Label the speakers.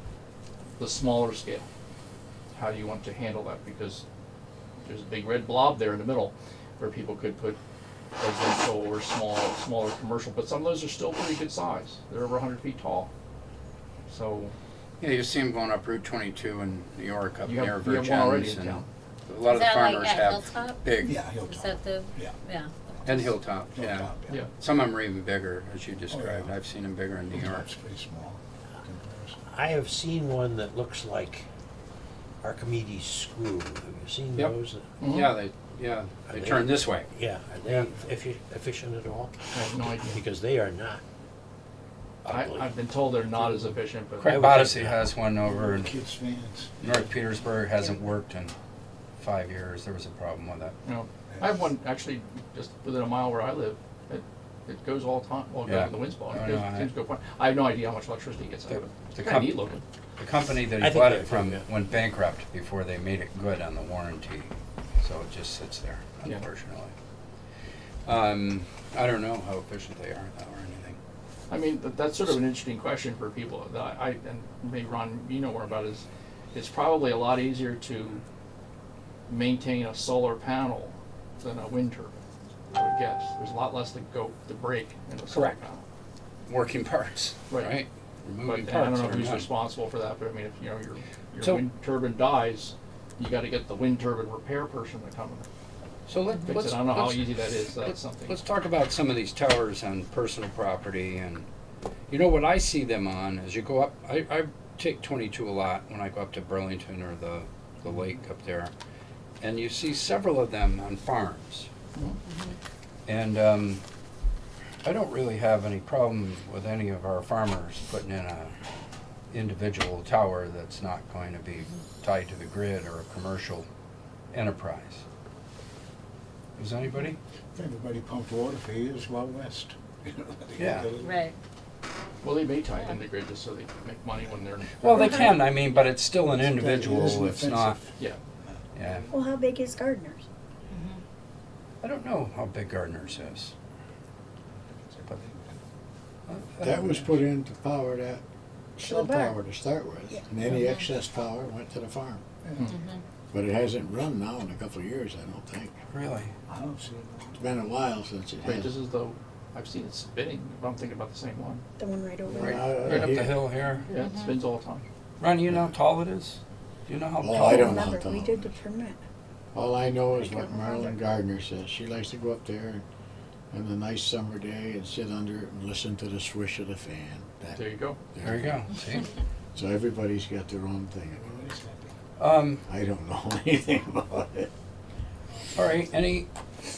Speaker 1: the smaller scale. How do you want to handle that? Because there's a big red blob there in the middle where people could put residential or small, smaller commercial, but some of those are still pretty good size. They're over hundred feet tall. So,
Speaker 2: Yeah, you see them going up Route 22 in New York, up
Speaker 1: You have-
Speaker 2: near
Speaker 1: you have one already
Speaker 2: Virgin's,
Speaker 1: in
Speaker 2: and
Speaker 1: town.
Speaker 2: a lot of
Speaker 3: Is
Speaker 2: the
Speaker 3: that like
Speaker 2: farmers
Speaker 3: at
Speaker 2: have
Speaker 3: Hilltop?
Speaker 2: big,
Speaker 3: Is that the,
Speaker 4: Yeah.
Speaker 3: yeah.
Speaker 2: and Hilltop, yeah.
Speaker 4: Hilltop,
Speaker 1: yeah,
Speaker 2: Some of them are even bigger, as you
Speaker 1: Oh,
Speaker 2: described. I've seen them bigger in New York.
Speaker 5: It's pretty small comparison.
Speaker 4: I have seen one that looks like Archimedes screw. Have you seen
Speaker 2: Yep.
Speaker 4: those?
Speaker 1: Mhm.
Speaker 2: Yeah, they, yeah,
Speaker 4: Are
Speaker 2: they
Speaker 4: they-
Speaker 2: turn this way.
Speaker 4: Yeah, are they effi- efficient at all?
Speaker 1: I have no idea.
Speaker 4: Because they are not
Speaker 1: I,
Speaker 4: ugly.
Speaker 1: I've been told they're not as efficient, but.
Speaker 4: Crap. would think
Speaker 2: Odyssey
Speaker 4: not.
Speaker 2: has one over in
Speaker 5: Kids fans.
Speaker 2: North Petersburg, hasn't worked in five years. There was a problem with it.
Speaker 1: You know, I have one actually just within a mile where I live. It, it goes all time. Well, it goes
Speaker 2: Yeah.
Speaker 1: when the wind's blowing.
Speaker 2: I
Speaker 1: It goes,
Speaker 2: know, I-
Speaker 1: seems to go fine. I have no idea how much electricity gets out of it. It's
Speaker 2: The
Speaker 1: kind of
Speaker 2: com-
Speaker 1: neat looking.
Speaker 2: The company that
Speaker 4: I
Speaker 2: he
Speaker 4: think
Speaker 2: bought
Speaker 4: they're
Speaker 2: it from
Speaker 4: good, yeah.
Speaker 2: went bankrupt before they made it good on the warranty, so it just sits there,
Speaker 1: Yeah.
Speaker 2: unfortunately. Um, I don't know how efficient they are though, or anything.
Speaker 1: I mean, th- that's sort of an interesting question for people. that I I- and maybe Ron, you know more about it, is it's probably a lot easier to maintain a solar panel than a wind turbine. I would guess there's a lot less to go to break in a solar
Speaker 2: Correct.
Speaker 1: panel.
Speaker 2: Working parts,
Speaker 1: Right.
Speaker 2: right?
Speaker 1: But
Speaker 2: Removing
Speaker 1: and I don't
Speaker 2: parts
Speaker 1: know
Speaker 2: or
Speaker 1: who's
Speaker 2: none.
Speaker 1: responsible for that, but I mean, if you know your your
Speaker 2: So-
Speaker 1: wind turbine dies, you got to get the wind turbine repair person to come and
Speaker 2: So let,
Speaker 1: fix
Speaker 2: let's.
Speaker 1: it. I don't know how
Speaker 2: let's-
Speaker 1: easy that is. That's
Speaker 2: let's-
Speaker 1: something.
Speaker 2: Let's talk about some of these towers on personal property and, you know, what I see them on is you go up, I, I take twenty-two a lot when I go up to Burlington or the, the lake up there. And you see several of them on farms. And, um, I don't really have any problem with any of our farmers putting in a individual tower that's not going to be tied to the grid or a commercial enterprise. Does anybody?
Speaker 5: Everybody pumped water for years while west.
Speaker 2: Yeah.
Speaker 3: Right.
Speaker 1: Well, they may tie it into grid just so they make money when they're.
Speaker 2: Well, they can, I mean, but it's still an
Speaker 5: It's- it isn't
Speaker 2: individual, it's not,
Speaker 5: offensive.
Speaker 1: Yeah,
Speaker 2: yeah.
Speaker 6: Well, how big is Gardner's?
Speaker 2: I don't know how big Gardner's is. Uh, I
Speaker 7: That
Speaker 2: don't
Speaker 7: was
Speaker 2: know.
Speaker 7: put in to power that cell
Speaker 6: bar.
Speaker 7: tower to start with,
Speaker 6: Yeah. Mm-hmm.
Speaker 7: and any excess power went to the farm. But it hasn't run now in a couple of years, I don't think.
Speaker 2: Really?
Speaker 5: I don't see
Speaker 7: It's been a while since it
Speaker 1: wait, this
Speaker 7: has.
Speaker 1: is the, I've seen it spinning, but I'm thinking about the same one.
Speaker 6: The one right over
Speaker 7: Right
Speaker 6: there?
Speaker 7: out
Speaker 2: Right
Speaker 7: of
Speaker 2: up the
Speaker 7: here.
Speaker 2: hill here.
Speaker 1: Yeah, it spins all the time.
Speaker 2: Ron, you know how tall it is? Do you know how
Speaker 7: Oh,
Speaker 2: tall?
Speaker 7: I don't know.
Speaker 6: Remember,
Speaker 7: Not the
Speaker 6: we
Speaker 7: one.
Speaker 6: did the permit.
Speaker 7: All I know is
Speaker 6: I
Speaker 7: what
Speaker 6: don't
Speaker 7: Marilyn
Speaker 6: remember.
Speaker 7: Gardner says. She likes to go up there and have a nice summer day and sit under it and listen to the swish of the fan. That-
Speaker 1: There you go.
Speaker 2: There you go, see?
Speaker 7: So everybody's got their own thing.
Speaker 5: that.
Speaker 2: Um,
Speaker 7: I don't know anything about it.
Speaker 2: all right, any,